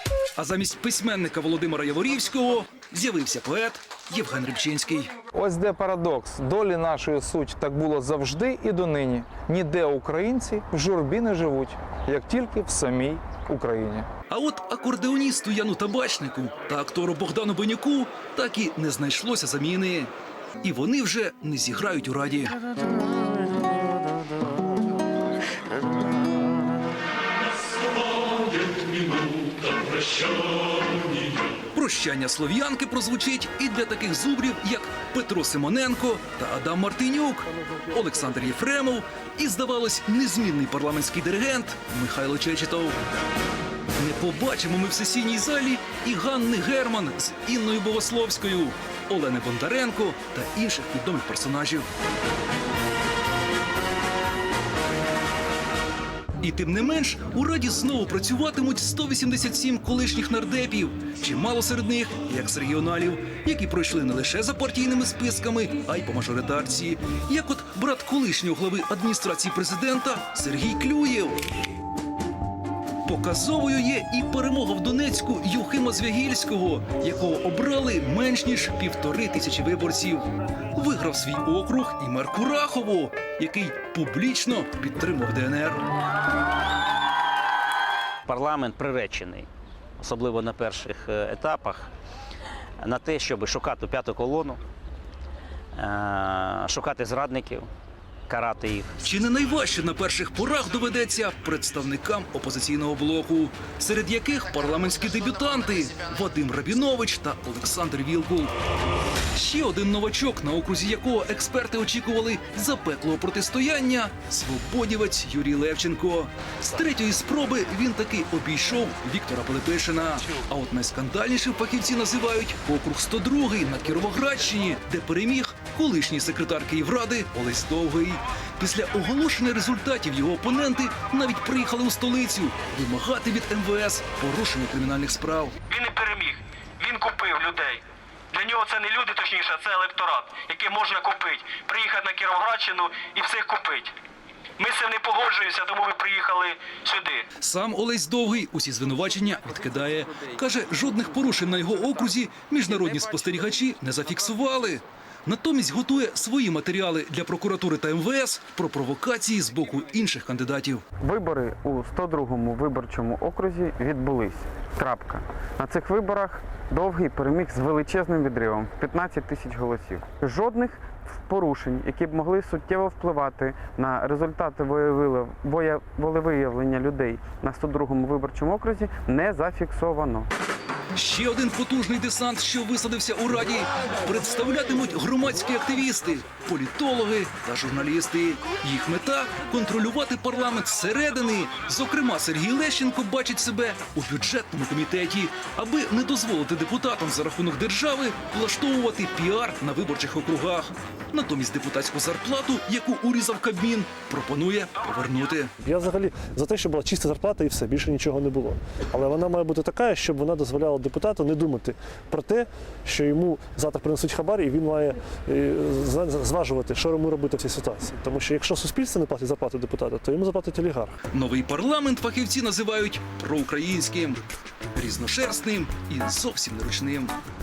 А замість письменника Володимира Яворівського з'явився поет Євген Рибчинський. Ось де парадокс. Долі нашої суть так було завжди і донині. Ніде українці в журбі не живуть, як тільки в самій Україні. А от акордеоністу Яну Табачнику та актору Богдану Бенюку так і не знайшлося заміни. І вони вже не зіграють у раді. Прощання слов'янки прозвучить і для таких зубрів, як Петро Симоненко та Адам Мартинюк, Олександр Єфремов і, здавалось, незмінний парламентський диригент Михайло Чечетов. Не побачимо ми в сесійній залі і Ганни Герман з Інною Богословською, Олени Бондаренко та інших відомих персонажів. І тим не менш, у раді знову працюватимуть 187 колишніх нардепів. Чимало серед них, як з регіоналів, які пройшли не лише за партійними списками, а й по мажоритарці. Як от брат колишнього глави адміністрації президента Сергій Клюєв. Показовою є і перемога в Донецьку Юхима Звягільського, якого обрали менш ніж півтори тисячі виборців. Виграв свій округ і мер Курахово, який публічно підтримав ДНР. Парламент приречений, особливо на перших е, етапах, на те, щоб шукати п'яту колону, е, шукати зрадників, карати їх. Чи не найважче на перших порах доведеться представникам опозиційного блоку, серед яких парламентські дебютанти Вадим Рабінович та Олександр Вілкул. Ще один новачок, на окрузі якого експерти очікували запеклого протистояння свободівець Юрій Левченко. З третьої спроби він таки обійшов Віктора Пилипишина. А от найскандальнішим фахівці називають округ 102 на Кіровоградщині, де переміг колишній секретар Київради Олесь Довгий. Після оголошення результатів його опоненти навіть приїхали у столицю вимагати від МВС порушення кримінальних справ. Він не переміг. Він купив людей. Нього це не люди, точніше, а це електорат, який можна купити. Приїхати на Кіровоградщину і всіх купити. Ми з цим не погоджуємося, тому ви приїхали сюди. Сам Олесь Довгий усі звинувачення відкидає. Каже, жодних порушень на його окрузі міжнародні спостерігачі не зафіксували. Натомість готує свої матеріали для прокуратури та МВС про провокації з боку інших кандидатів. Вибори у 102-му виборчому окрузі відбулись. Крапка. На цих виборах довгий переміг з величезним відривом 15 тисяч голосів. Жодних порушень, які б могли суттєво впливати на результати волевиявлення людей на 102-му виборчому окрузі, не зафіксовано. Ще один потужний десант, що висадився у раді, представлятимуть громадські активісти, політологи та журналісти. Їх мета контролювати парламент зсередини. Зокрема, Сергій Лещенко бачить себе у бюджетному комітеті, аби не дозволити депутатам за рахунок держави влаштовувати піар на виборчих округах. Натомість депутатську зарплату, яку урізав Кабмін, пропонує повернути. Я взагалі за те, щоб була чиста зарплата і все, більше нічого не було. Але вона має бути така, щоб вона дозволяла депутату не думати про те, що йому завтра принесуть хабар, і він має е, зважувати, що йому робити в цій ситуації. Тому що якщо суспільство не платить зарплату депутата, то йому заплатить олігарх. Новий парламент фахівці називають проукраїнським, різношерстним і зовсім неручним.